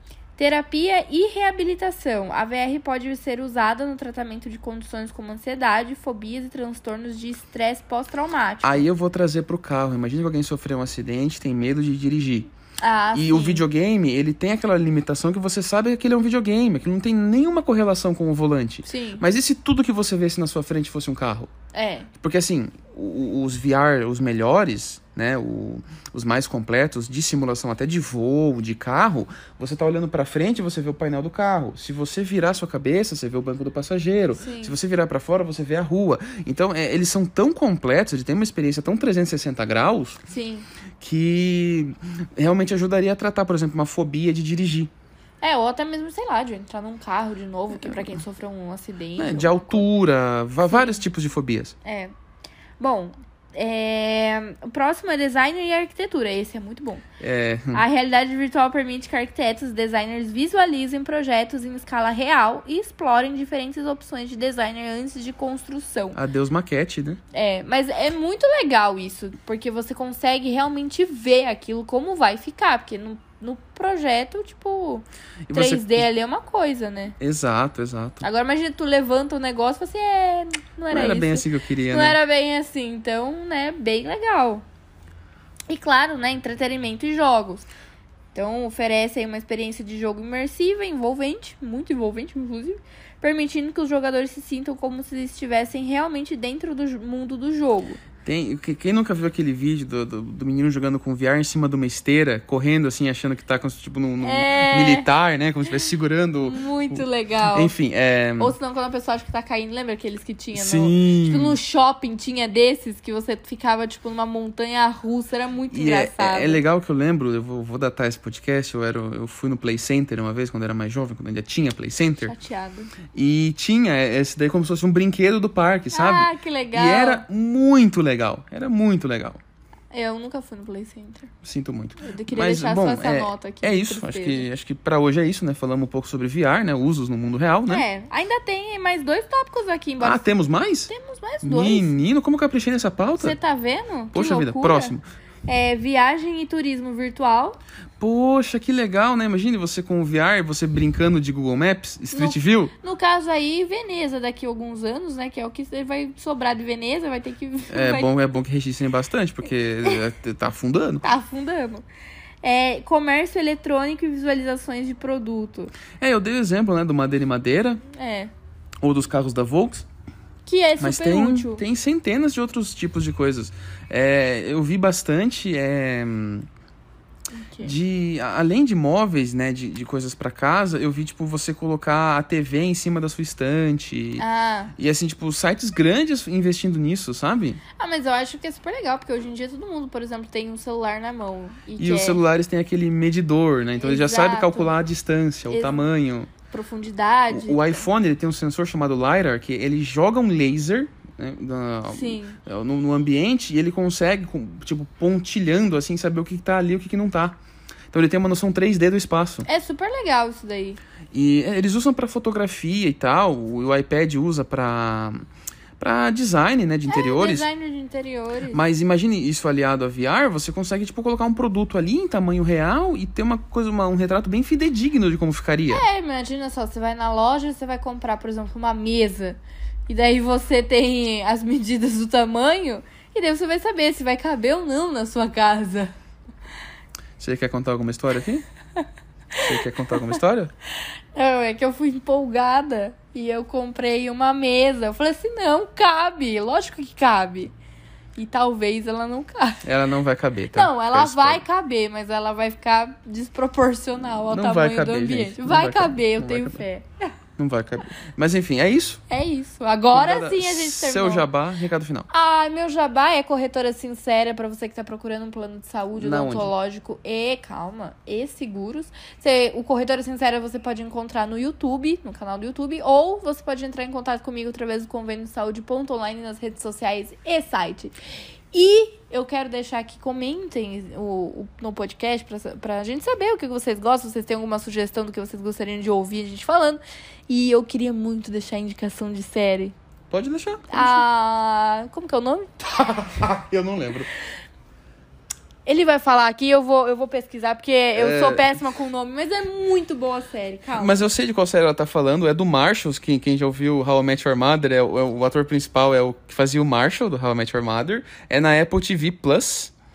Terapia e reabilitação. A VR pode ser usada no tratamento de condições como ansiedade, fobias e transtornos de estresse pós-traumático. Aí eu vou trazer pro carro. Imagina que alguém sofreu um acidente, tem medo de dirigir. Ah, e o sim. videogame, ele tem aquela limitação que você sabe que ele é um videogame, que não tem nenhuma correlação com o volante. Sim, Mas e se tudo que você vê na sua frente fosse um carro? é. Porque assim, o- os VR, os melhores, né, o- os mais completos de simulação até de voo, de carro, você tá olhando pra frente, você vê o painel do carro. Se você virar sua cabeça, você vê o banco do passageiro. Sim. Se você virar pra fora, você vê a rua. Então, é, eles são tão completos, eles têm uma experiência tão 360 graus Sim. que realmente ajudaria a tratar, por exemplo, uma fobia de dirigir, É, ou até mesmo, sei lá, de entrar num carro de novo, que pra quem sofreu um acidente. né, ou de alguma coisa. altura, va- vários tipos de fobias. É. Bom, é, o próximo é design e arquitetura. Esse é muito bom. É, A realidade virtual permite que arquitetos e designers visualizem projetos em escala real e explorem diferentes opções de designer antes de construção. adeus maquete, né? É, mas é muito legal isso, porque você consegue realmente ver aquilo como vai ficar, porque no, no projeto, tipo, E 3D você... ali é uma coisa, né? Exato, exato. Agora imagina tu levanta o negócio e fala assim, é, não era, não era isso. bem assim que eu queria, Não né? era bem assim, então, né, bem legal. E claro, né, entretenimento e jogos. Então, oferece aí uma experiência de jogo imersiva, envolvente, muito envolvente, inclusive, permitindo que os jogadores se sintam como se estivessem realmente dentro do jo- mundo do jogo. Tem, que- quem nunca viu aquele vídeo do, do, do menino jogando com VR em cima de uma esteira, correndo assim, achando que tá com, tipo num, num É. militar, né? Como se estivesse segurando. Muito legal. Enfim, é. Ou senão, quando a pessoa acha que tá caindo, lembra aqueles que tinha no... Sim. Tipo, no shopping tinha desses que você ficava, tipo, numa montanha russa, era muito E é, engraçado. é- é legal que eu lembro, eu vou, vou datar esse podcast, eu, era, eu fui no Play Center uma vez, quando eu era mais jovem, quando ainda tinha Play Center, Chateado. e tinha esse daí como se fosse um brinquedo do parque, sabe? Ah, que e legal. era muito legal, era muito legal. Eu nunca fui no Play Center. Sinto muito. Eu queria Mas, deixar bom, só essa é- nota aqui. É de isso, acho tristeza. que, acho que para hoje é isso, né? Falamos um pouco sobre VR, né? Usos no mundo real, né? É, ainda tem mais dois tópicos aqui ah, embaixo. temos mais? Temos mais dois. Menino, como que eu caprichei nessa pauta? Você tá vendo? Que Poxa vida, loucura. próximo. É, viagem e turismo virtual. Poxa, que legal, né? Imagine você com o VR, você brincando de Google Maps, Street View. No caso aí, Veneza daqui a alguns anos, né? Que é o que vai sobrar de Veneza, vai ter que... É vai bom, é bom que registrem bastante, porque é, tá afundando. Tá afundando. É, comércio eletrônico e visualizações de produto. É, eu dei o exemplo, né, do Madeira e Madeira, É. ou dos carros da Volks, Que é super mas tem, útil. tem centenas de outros tipos de coisas. É, eu vi bastante, é, Ok. De, a- além de móveis, né, de, de coisas pra casa, eu vi, tipo, você colocar a TV em cima da sua estante. Ah, E assim, tipo, sites grandes investindo nisso, sabe? Ah, mas eu acho que é super legal, porque hoje em dia todo mundo, por exemplo, tem um celular na mão. E, E que os é celulares têm aquele medidor, né? Então ele já sabe Exato. calcular a distância, o Ex- tamanho. profundidade. O, o iPhone, ele tem um sensor chamado LiDAR, que ele joga um laser né, na- é, Sim. no, no ambiente e ele consegue, com- tipo, pontilhando, assim, saber o que, que tá ali e o que, que não tá. Então ele tem uma noção 3D do espaço. É super legal isso daí. E é, eles usam pra fotografia e tal, o, o iPad usa pra para design, É, né, de interiores. Designer de interiores. mas imagine isso aliado a VR, você consegue tipo colocar um produto ali em tamanho real e ter uma coisa, uma- um retrato bem fidedigno de como ficaria. É, imagina só, você vai na loja, você vai comprar, por exemplo, uma mesa. E daí você tem as medidas do tamanho. E daí você vai saber se vai caber ou não na sua casa. Você quer contar alguma história aqui? Você quer contar alguma história? Não, é que eu fui empolgada e eu comprei uma mesa. Eu falei assim, não, cabe. Lógico que cabe. E talvez ela não cabe. Ela não vai caber, tá? Não, ela Essa história. vai caber, mas ela vai ficar desproporcional ao Não vai tamanho do caber, ambiente. gente, não Vai, vai caber, caber, eu não vai tenho caber. fé. Não Não vai caber. Mas enfim, é isso. É isso. Agora Obrigada. sim a gente terminou. Então, Seu jabá, recado final. Ai, meu jabá é corretora sincera pra você que tá procurando um plano de saúde Na odontológico e, calma, e seguros. Você- o Corretora Sincera você pode encontrar no YouTube, no canal do YouTube, ou você pode entrar em contato comigo através do convênio de saúde.online nas redes sociais e site. E eu quero deixar que comentem o, o- no podcast pra, sa- pra gente saber o que vocês gostam, se vocês têm alguma sugestão do que vocês gostariam de ouvir a gente falando. E eu queria muito deixar a indicação de série. Pode deixar. pode Ah, como que é o nome? Ah. deixar. Eu não lembro. Ele vai falar aqui, eu vou, eu vou pesquisar, porque eu É. sou péssima com o nome, mas é muito boa a série, calma. Mas eu sei de qual série ela tá falando. É do Marshalls, que, quem já ouviu How I Met Your Mother, é o, é o ator principal é o que fazia o Marshall do How I Met Your Mother. É na Apple TV Plus.